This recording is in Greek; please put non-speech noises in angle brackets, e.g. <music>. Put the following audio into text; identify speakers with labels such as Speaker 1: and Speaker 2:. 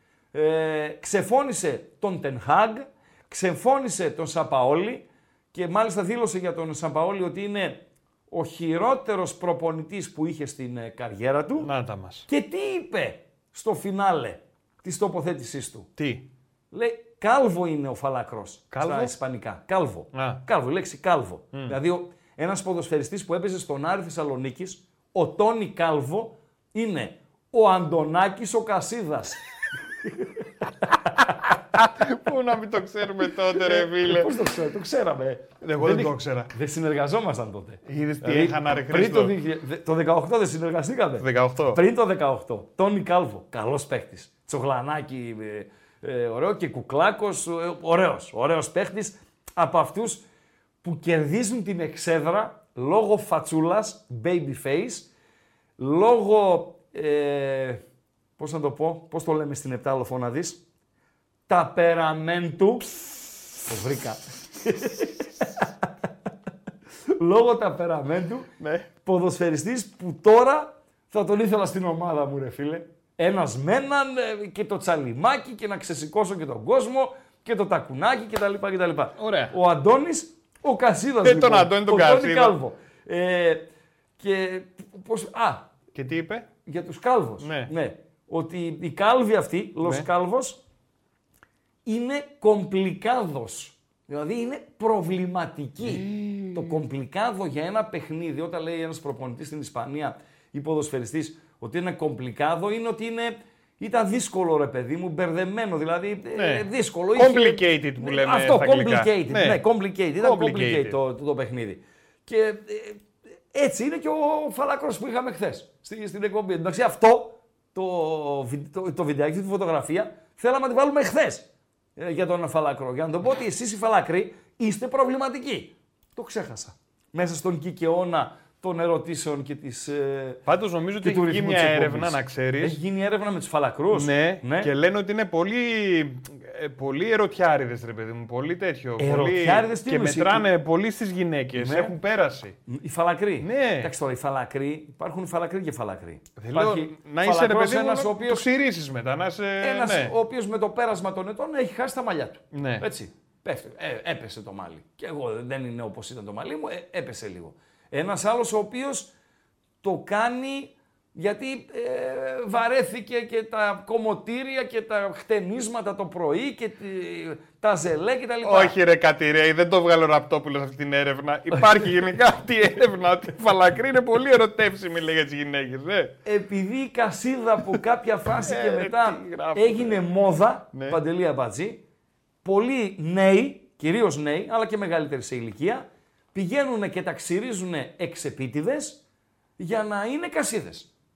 Speaker 1: ε, ξεφώνησε τον Τενχάγκ, ξεφώνησε τον Σαπαόλη και μάλιστα δήλωσε για τον Σαπαόλη ότι είναι ο χειρότερος προπονητής που είχε στην ε, καριέρα του.
Speaker 2: Να τα μας.
Speaker 1: Και τι είπε στο φινάλε της τοποθέτησής του;
Speaker 2: Τι;
Speaker 1: Λέει, κάλβο είναι ο φαλακρός
Speaker 2: Κάλβο;
Speaker 1: στα ισπανικά. Κάλβο.
Speaker 2: Α.
Speaker 1: Κάλβο, η λέξη κάλβο. Δηλαδή, ο- ένας ποδοσφαιριστής που έπαιζε στον Άρη Θεσσαλονίκης, ο Τόνι Κάλβο, είναι ο Αντωνάκης ο Κασίδας. <laughs>
Speaker 2: Πού να μην το ξέρουμε τότε, ρε φίλε.
Speaker 1: Πώς το ξέρω, το ξέραμε.
Speaker 2: Εγώ δεν το
Speaker 1: είχ-
Speaker 2: ήξερα.
Speaker 1: Δεν συνεργαζόμασταν τότε.
Speaker 2: Είδες τι
Speaker 1: Δηλαδή,
Speaker 2: είχαν ρε
Speaker 1: πριν το,
Speaker 2: Χρήστο.
Speaker 1: 2000 το 18 δεν συνεργαστήκαμε.
Speaker 2: 18.
Speaker 1: Πριν το 18. Τόνι Κάλβο. Καλός παίχτης. Τσογλανάκι, ε, ε, ωραίο και κουκλάκος. Ε, ωραίος. Ωραίος παίχτης. Από αυτούς που κερδίζουν την εξέδρα λόγω φατσούλας, baby face, λόγω. Ε, Πώς να το πω, πώς το λέμε στην Επτάλοφο να δεις. Ταπεραμέντου. Το βρήκα. <laughs> λόγω ταπεραμέντου
Speaker 2: Ναι.
Speaker 1: ποδοσφαιριστής που τώρα θα τον ήθελα στην ομάδα μου ρε φίλε. Ένας με έναν ε, και το τσαλιμάκι και να ξεσηκώσω και τον κόσμο και το τακουνάκι κτλ. κτλ.
Speaker 2: Ωραία.
Speaker 1: Ο Αντώνης, ο Κασίδας
Speaker 2: Ε,
Speaker 1: λοιπόν.
Speaker 2: τον Αντώνη τον
Speaker 1: ο Τόνι
Speaker 2: Κασίδα.
Speaker 1: Κάλβο. Ε, και πώς, α,
Speaker 2: Και τι είπε;
Speaker 1: για τους Κάλβους.
Speaker 2: Ναι.
Speaker 1: Ότι οι Κάλβοι αυτοί, Λος
Speaker 2: Ναι.
Speaker 1: Κάλβος, είναι κομπλικάδος. Δηλαδή είναι προβληματική. Το κομπλικάδο για ένα παιχνίδι, όταν λέει ένας προπονητής στην Ισπανία ή ποδοσφαιριστής ότι είναι κομπλικάδο, είναι ότι είναι, ήταν δύσκολο ρε παιδί μου, μπερδεμένο, δηλαδή ε,
Speaker 2: Ναι.
Speaker 1: δύσκολο.
Speaker 2: Complicated που λέμε
Speaker 1: Αυτό,
Speaker 2: στα αγγλικά.
Speaker 1: complicated,
Speaker 2: Ναι.
Speaker 1: ναι, complicated, ήταν
Speaker 2: Complicated.
Speaker 1: complicated το, το, το παιχνίδι. Και ε, έτσι είναι και ο Φαλακρός που είχαμε χθες στη, στην εκπομπή. Εντάξει, αυτό το, βι- το, το βιντεάκι, τη φωτογραφία, θέλαμε να τη βάλουμε χθες για τον Φαλακρό. Για να το πω ότι εσείς οι Φαλακροί είστε προβληματικοί. Το ξέχασα. Μέσα στον κικαιώνα των ερωτήσεων και της. Ε,
Speaker 2: Πάντως νομίζω ότι
Speaker 1: και του
Speaker 2: έχει γίνει
Speaker 1: ρυθμού
Speaker 2: μια
Speaker 1: της
Speaker 2: έρευνα,
Speaker 1: εκπομπής.
Speaker 2: να ξέρεις.
Speaker 1: Έχει γίνει έρευνα με τους Φαλακρούς.
Speaker 2: Ναι, και λένε ότι είναι πολύ, ε, πολύ ερωτιάριδες, ρε παιδί μου. Πολύ τέτοιο. πολύ...
Speaker 1: Ερωτιάριδες τι
Speaker 2: Και
Speaker 1: εννοείς,
Speaker 2: μετράνε πολύ στις γυναίκες.
Speaker 1: Ναι.
Speaker 2: Έχουν πέραση.
Speaker 1: Οι φαλακροί.
Speaker 2: Ναι.
Speaker 1: Εντάξει τώρα, οι φαλακροί, υπάρχουν φαλακροί και φαλακροί.
Speaker 2: Θέλω να είσαι ρε
Speaker 1: φαλακρός
Speaker 2: παιδί μου,
Speaker 1: ένας
Speaker 2: να
Speaker 1: ο
Speaker 2: το
Speaker 1: οποίος,
Speaker 2: ξυρίσεις μετά. Να είσαι...
Speaker 1: ένας
Speaker 2: ναι.
Speaker 1: ο οποίος με το πέρασμα των ετών έχει χάσει τα μαλλιά του.
Speaker 2: Ναι.
Speaker 1: Έτσι. Πέφτει. Ε, έπεσε το μάλι. Και εγώ δεν είναι όπως ήταν το μάλι μου, ε, έπεσε λίγο. Ένας άλλος ο οποίος το κάνει γιατί ε, βαρέθηκε και τα κομμωτήρια και τα χτενίσματα το πρωί και τη- τα ζελέ και τα λοιπά.
Speaker 2: Όχι ρε Κατηρέη, δεν το βγάλω ο Ραπτόπουλος αυτή την έρευνα. <laughs> Υπάρχει γενικά αυτή η έρευνα ότι η φαλακρή είναι πολύ ερωτεύσιμη λέει για τις γυναίκες. Ε.
Speaker 1: επειδή η κασίδα που κάποια <laughs> φάση και
Speaker 2: Ε, ρε,
Speaker 1: μετά
Speaker 2: τι γράφω,
Speaker 1: έγινε μόδα,
Speaker 2: Ναι.
Speaker 1: Παντελή Αμπατζή, πολλοί νέοι, κυρίως νέοι, αλλά και μεγαλύτεροι σε ηλικία, πηγαίνουν και τα ξυρίζουν εξεπίτηδες για να είναι κασίδες.